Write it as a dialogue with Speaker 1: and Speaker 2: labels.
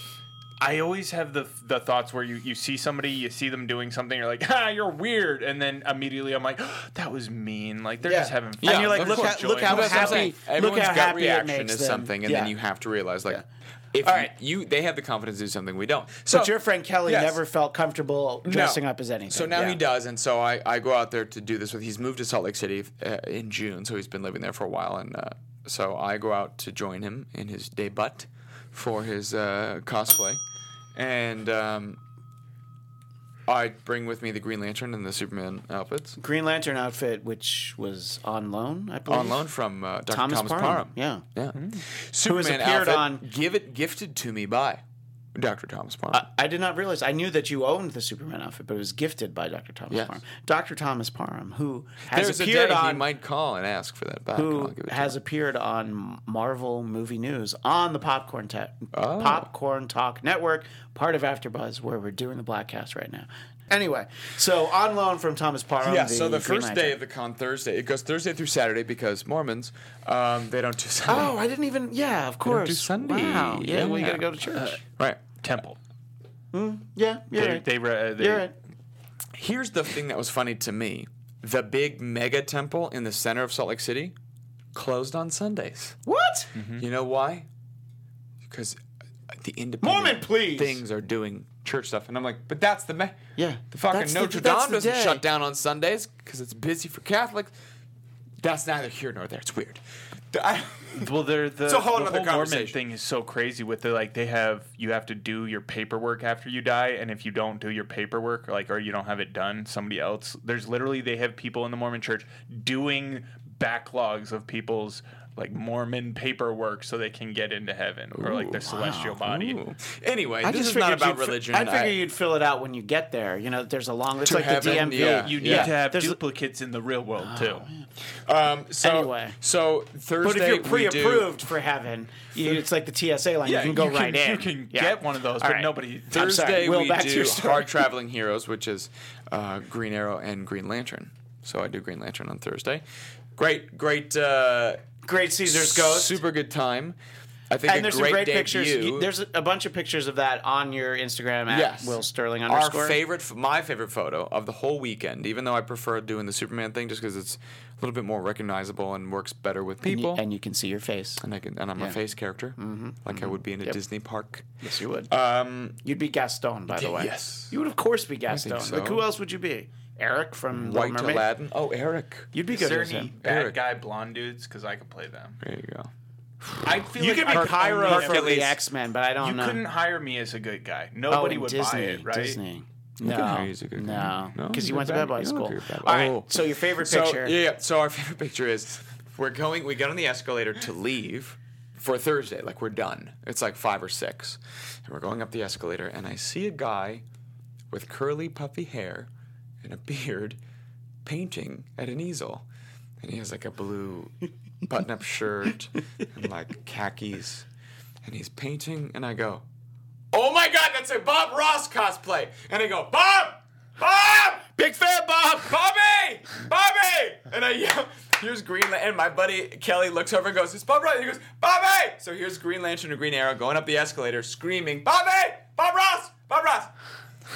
Speaker 1: I always have the the thoughts where you, you see somebody, you see them doing something, you're like, ah, you're weird. And then immediately I'm like, that was mean. Like, they're just having fun.
Speaker 2: And you're like,
Speaker 3: of
Speaker 2: look,
Speaker 3: course,
Speaker 2: how, look
Speaker 1: Joy.
Speaker 2: how
Speaker 1: That's
Speaker 3: That's what I'm saying.
Speaker 2: happy, look
Speaker 3: Everyone's
Speaker 2: how
Speaker 3: gut
Speaker 2: happy it
Speaker 3: reaction
Speaker 2: makes
Speaker 3: is
Speaker 2: them.
Speaker 3: something, and
Speaker 2: Yeah.
Speaker 3: then you have to realize like, if
Speaker 2: All
Speaker 3: you-
Speaker 2: right.
Speaker 3: you, they have the confidence to do something we don't. So
Speaker 2: But your friend Kelly
Speaker 3: Yes.
Speaker 2: never felt comfortable dressing up as anything.
Speaker 3: So now
Speaker 2: Yeah.
Speaker 3: he does, and so I, I go out there to do this with. He's moved to Salt Lake City uh, in June, so he's been living there for a while, and uh, so I go out to join him in his debut for his uh, cosplay, and um, I bring with me the Green Lantern and the Superman outfits
Speaker 2: Green Lantern outfit, which was on loan, I believe.
Speaker 3: on loan from uh, Dr.
Speaker 2: Thomas,
Speaker 3: Thomas,
Speaker 2: Parham.
Speaker 3: Parham.
Speaker 2: Yeah.
Speaker 3: Yeah.
Speaker 2: Hmm. has
Speaker 3: Superman
Speaker 2: appeared
Speaker 3: outfit,
Speaker 2: on- Uh,
Speaker 3: give it gifted to me by Dr. Thomas Parham.
Speaker 2: I did not realize. I knew that you owned the Superman outfit, but it was gifted by Dr. Thomas
Speaker 3: Yes.
Speaker 2: Parham. Dr. Thomas Parham, who has
Speaker 3: There's a day
Speaker 2: appeared
Speaker 3: he
Speaker 2: on
Speaker 3: might call and ask for that back. and I'll
Speaker 2: who
Speaker 3: give it to
Speaker 2: has
Speaker 3: him.
Speaker 2: appeared on Marvel Movie News on the Popcorn Ta-
Speaker 3: Oh.
Speaker 2: Popcorn Talk Network, part of AfterBuzz, where we're doing the Blackcast right now. Anyway, so on loan from Thomas Parham.
Speaker 3: Yeah, so
Speaker 2: Green
Speaker 3: the first
Speaker 2: Lantern.
Speaker 3: day of the con Thursday, it goes Thursday through Saturday because Mormons, um, they don't do Sunday.
Speaker 2: Oh, I didn't even. Yeah, of
Speaker 3: do
Speaker 2: course.
Speaker 3: Sunday.
Speaker 2: Wow. Yeah, we
Speaker 3: Yeah. Uh,
Speaker 2: gotta go to church.
Speaker 3: Right.
Speaker 1: Temple.
Speaker 2: yeah, you're
Speaker 1: They,
Speaker 2: right.
Speaker 1: they, re- they,
Speaker 2: you're right.
Speaker 3: Here's the thing that was funny to me the big mega temple in the center of Salt Lake City closed on Sundays.
Speaker 2: What?
Speaker 3: You know why? Because uh, the independent
Speaker 2: Mormon, please.
Speaker 3: things are doing church stuff. And I'm like, but that's the. Me-
Speaker 2: Yeah,
Speaker 3: The fucking
Speaker 2: That's the-
Speaker 3: Notre
Speaker 2: that's
Speaker 3: Dame
Speaker 2: the
Speaker 3: doesn't
Speaker 2: day.
Speaker 3: shut down on Sundays because it's busy for Catholics. That's neither here nor there. It's weird. The- I-
Speaker 1: Well, they're the,
Speaker 3: a whole
Speaker 1: the
Speaker 3: nother
Speaker 1: whole Mormon
Speaker 3: conversation.
Speaker 1: thing is so crazy with the like they have you have to do your paperwork after you die, and if you don't do your paperwork, like or you don't have it done, somebody else. There's literally they have people in the Mormon Church doing backlogs of people's like Mormon paperwork so they can get into heaven or like their celestial body.
Speaker 3: Ooh. Anyway,
Speaker 2: I
Speaker 3: this
Speaker 2: just
Speaker 3: is
Speaker 2: figured
Speaker 3: not about
Speaker 2: you'd fi-
Speaker 3: religion.
Speaker 2: I figure you'd fill it out when you get there. You know, there's a long. It's
Speaker 3: To
Speaker 2: like
Speaker 3: heaven,
Speaker 2: the DMV.
Speaker 3: yeah.
Speaker 1: You need
Speaker 2: Yeah.
Speaker 1: to have
Speaker 2: There's- Oh,
Speaker 1: duplicates in the real world too.
Speaker 3: Um, so,
Speaker 2: Anyway.
Speaker 3: so
Speaker 2: But
Speaker 3: Thursday
Speaker 2: if you're
Speaker 3: we do-
Speaker 2: pre-approved for heaven, you, it's like the TSA line. you can go right in.
Speaker 1: You can
Speaker 2: Yeah.
Speaker 1: get one of those,
Speaker 2: All
Speaker 1: but
Speaker 2: right.
Speaker 1: nobody.
Speaker 2: I'm sorry,
Speaker 3: Thursday
Speaker 2: Will,
Speaker 3: we
Speaker 2: back to
Speaker 3: do
Speaker 2: your story.
Speaker 3: Hard Traveling Heroes, which is uh, Green Arrow and Green Lantern. So I do Green Lantern on Thursday. Great, great, uh,
Speaker 2: Great Caesar's Ghost.
Speaker 3: super good time. I think
Speaker 2: and
Speaker 3: a
Speaker 2: there's
Speaker 3: great
Speaker 2: some great
Speaker 3: debut.
Speaker 2: pictures. You- There's a- a bunch of pictures of that on your Instagram at
Speaker 3: Yes.
Speaker 2: Will Sterling
Speaker 3: Our
Speaker 2: underscore.
Speaker 3: favorite, f- my favorite photo of the whole weekend, even though I prefer doing the Superman thing just because it's a little bit more recognizable and works better with
Speaker 2: And you-
Speaker 3: people.
Speaker 2: and you can see your face.
Speaker 3: And I can, and I'm a face character,
Speaker 2: Mm-hmm.
Speaker 3: like I would be in a Disney park.
Speaker 2: Yes, you would.
Speaker 3: Um,
Speaker 2: You'd be Gaston, by the way.
Speaker 3: yes.
Speaker 2: You would, of course, be Gaston.
Speaker 3: so.
Speaker 2: Like, who else would you be? Eric from Little
Speaker 3: White
Speaker 2: Mermaid?
Speaker 3: Aladdin. Oh, Eric.
Speaker 2: You'd be
Speaker 1: Is
Speaker 2: good
Speaker 1: there
Speaker 2: as
Speaker 1: any
Speaker 2: him.
Speaker 1: bad
Speaker 3: Eric.
Speaker 1: guy blonde dudes? Because I could play them.
Speaker 3: There you go.
Speaker 1: I feel
Speaker 2: You
Speaker 1: like
Speaker 2: could
Speaker 1: I
Speaker 2: be Pyro
Speaker 1: only
Speaker 2: from
Speaker 1: ever-
Speaker 2: the X Men, but I don't
Speaker 1: You
Speaker 2: know.
Speaker 1: couldn't hire me as a good guy.
Speaker 2: uh, oh,
Speaker 1: Nobody
Speaker 2: in
Speaker 1: would
Speaker 2: Disney,
Speaker 1: buy it, right?
Speaker 2: Disney. No,
Speaker 3: hire you as a good guy.
Speaker 2: no,
Speaker 3: No,
Speaker 2: because you
Speaker 3: you're
Speaker 2: went to
Speaker 3: bad-
Speaker 2: bad boy
Speaker 3: you're
Speaker 2: school.
Speaker 3: okay with bad
Speaker 2: All
Speaker 3: boy.
Speaker 2: right, so your favorite
Speaker 3: So
Speaker 2: picture.
Speaker 3: yeah, so our favorite picture is we're going. We get on the escalator to leave for Thursday. Like we're done. It's like five or six, and we're going up the escalator, and I see a guy with curly puffy hair and a beard painting at an easel, and he has like a blue button-up shirt and like khakis, and he's painting, and I go. Oh my God, that's a Bob Ross cosplay. And I go, Bob, Bob!
Speaker 2: Big fan, Bob.
Speaker 3: Bobby! Bobby! And I yell, here's Green Lantern. My buddy Kelly looks over and goes, it's Bob Ross. And he goes, Bobby! So here's Green Lantern and Green Arrow going up the escalator screaming, Bobby! Bob Ross! Bob Ross!